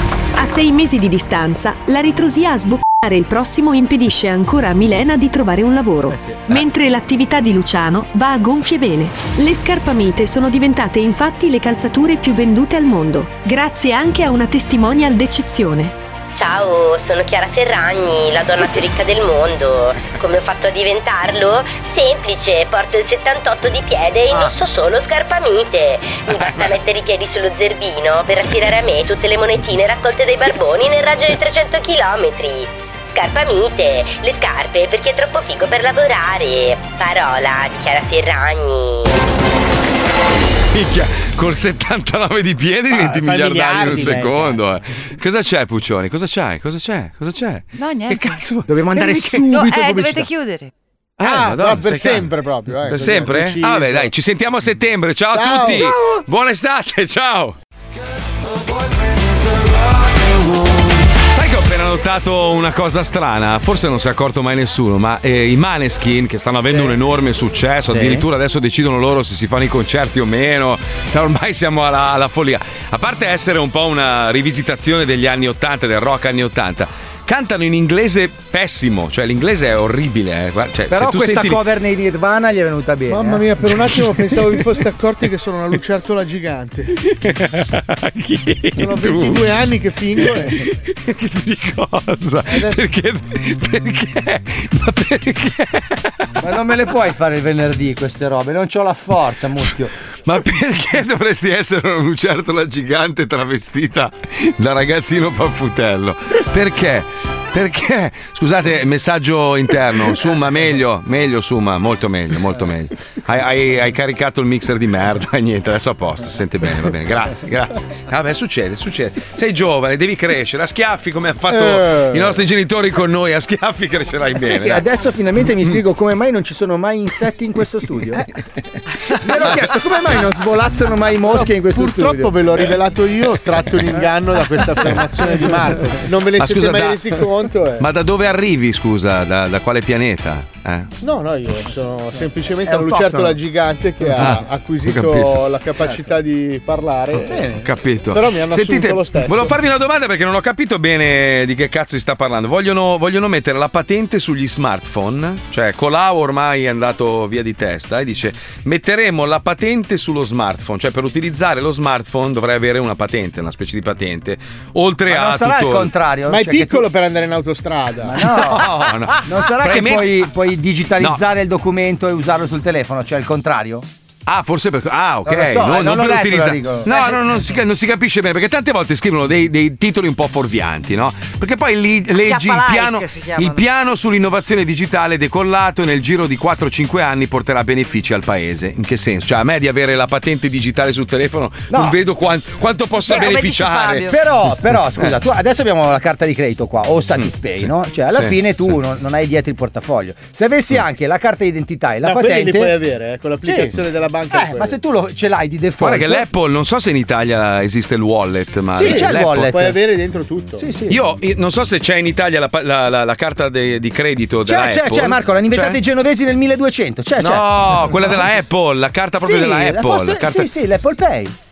A sei mesi di distanza, la ritrosia a sboccare il prossimo impedisce ancora a Milena di trovare un lavoro, mentre l'attività di Luciano va a gonfie vele. Le scarpamite sono diventate infatti le calzature più vendute al mondo, grazie anche a una testimonial d'eccezione. Ciao, sono Chiara Ferragni, la donna più ricca del mondo. Come ho fatto a diventarlo? Semplice, porto il 78 di piede e indosso solo scarpamite. Mi basta mettere i piedi sullo zerbino per attirare a me tutte le monetine raccolte dai barboni nel raggio di 300 km. Scarpamite, le scarpe per chi è troppo figo per lavorare. Parola di Chiara Ferragni. Minchia, col 79 di piedi diventi fai miliardario in un secondo. eh. Cosa c'è, Puccioni? Cosa c'è? Cosa c'è? Cosa c'è? No, niente. Che cazzo? Dobbiamo andare Eh, che- subito No, in eh, dovete chiudere. Eh, Ah, Madonna, no, per sempre calmo. proprio. eh, Per sempre? preciso. Ah, vabbè, dai, ci sentiamo a settembre. Ciao, Ciao. a tutti. Ciao. Buona estate, ciao. Notato una cosa strana? Forse non si è accorto mai nessuno, ma eh, i Maneskin che stanno avendo un enorme successo, Sì. addirittura adesso decidono loro se si fanno i concerti o meno. Ormai siamo alla, alla follia. A parte essere un po' una rivisitazione degli anni 80, del rock anni 80. Cantano in inglese pessimo, cioè l'inglese è orribile. eh. Cioè, Però se tu questa senti... cover nei Nirvana gli è venuta bene. Mamma mia, per un attimo pensavo vi foste accorti che sono una lucertola gigante. Sono 22 anni che fingo e... Di cosa? Perché? Perché? Ma perché? Ma non me le puoi fare il venerdì queste robe, non c'ho la forza, muschio. Ma perché dovresti essere una lucertola gigante travestita da ragazzino paffutello? Perché? Perché? Scusate, messaggio interno. Summa, meglio, meglio, Summa, molto meglio, molto meglio. Hai, hai- hai caricato il mixer di merda, niente, adesso a posto, si sente bene, va bene. Grazie, grazie. Vabbè, succede, succede. Sei giovane, devi crescere, a schiaffi come hanno fatto Eh. i nostri genitori con noi, a schiaffi crescerai bene. che dai. adesso finalmente mi spiego come mai non ci sono mai insetti in questo studio. Mi ero chiesto come mai non svolazzano mai mosche in questo Purtroppo studio. ve l'ho rivelato io, tratto in inganno da questa affermazione di Marco. Non ve ne siete mai da- resi conto? Eh? Ma da dove arrivi, scusa? Da, da quale pianeta? Eh? No, no, io sono semplicemente È una lucertola gigante che ha Ah, acquisito la capacità di parlare. Ho capito. Però mi hanno assunto lo stesso. Volevo farvi una domanda perché non ho capito bene di che cazzo si sta parlando. Vogliono, vogliono mettere la patente sugli smartphone? Cioè, Colau ormai è andato via di testa e dice: metteremo la patente sullo smartphone. Cioè, per utilizzare lo smartphone dovrei avere una patente, una specie di patente. Oltre Ma a non sarà tutto il contrario? Ma è Cioè che piccolo per andare in autostrada. No, no. Non sarà che Preme- puoi, digitalizzare il documento e usarlo sul telefono, cioè il contrario? Ah, forse per. Ah, ok. Non lo so, eh, non per letto, utilizzare- Enrico. No, no, non si, non si capisce bene perché tante volte scrivono dei, dei titoli un po' fuorvianti, no? Perché poi lì leggi il piano, il piano sull'innovazione digitale decollato e nel giro di 4-5 anni porterà benefici al paese. In che senso? Cioè, a me di avere la patente digitale sul telefono non vedo quan- quanto possa Beh, beneficiare. Però, però, scusa, tu adesso abbiamo la carta di credito qua, o Satispay, Mm, sì. no? Cioè, alla Sì, fine tu sì. non, non hai dietro il portafoglio. Se avessi anche la carta di identità e la No, patente. li puoi avere, eh, con l'applicazione Sì. della banca. Eh, ma se tu lo, ce l'hai di default. Guarda che l'Apple, non so se in Italia esiste il wallet, ma Sì, c'è il wallet. Puoi avere dentro tutto. Sì, sì. Io, io non so se c'è in Italia la, la- la- la carta de- di credito della C'è, c'è, Apple. c'è, Marco, l'hanno inventata C'è? i genovesi nel 1200. C'è, c'è. No, quella della Apple, la carta proprio Sì, della la Apple. posso- la carta- Sì, sì, l'Apple Pay.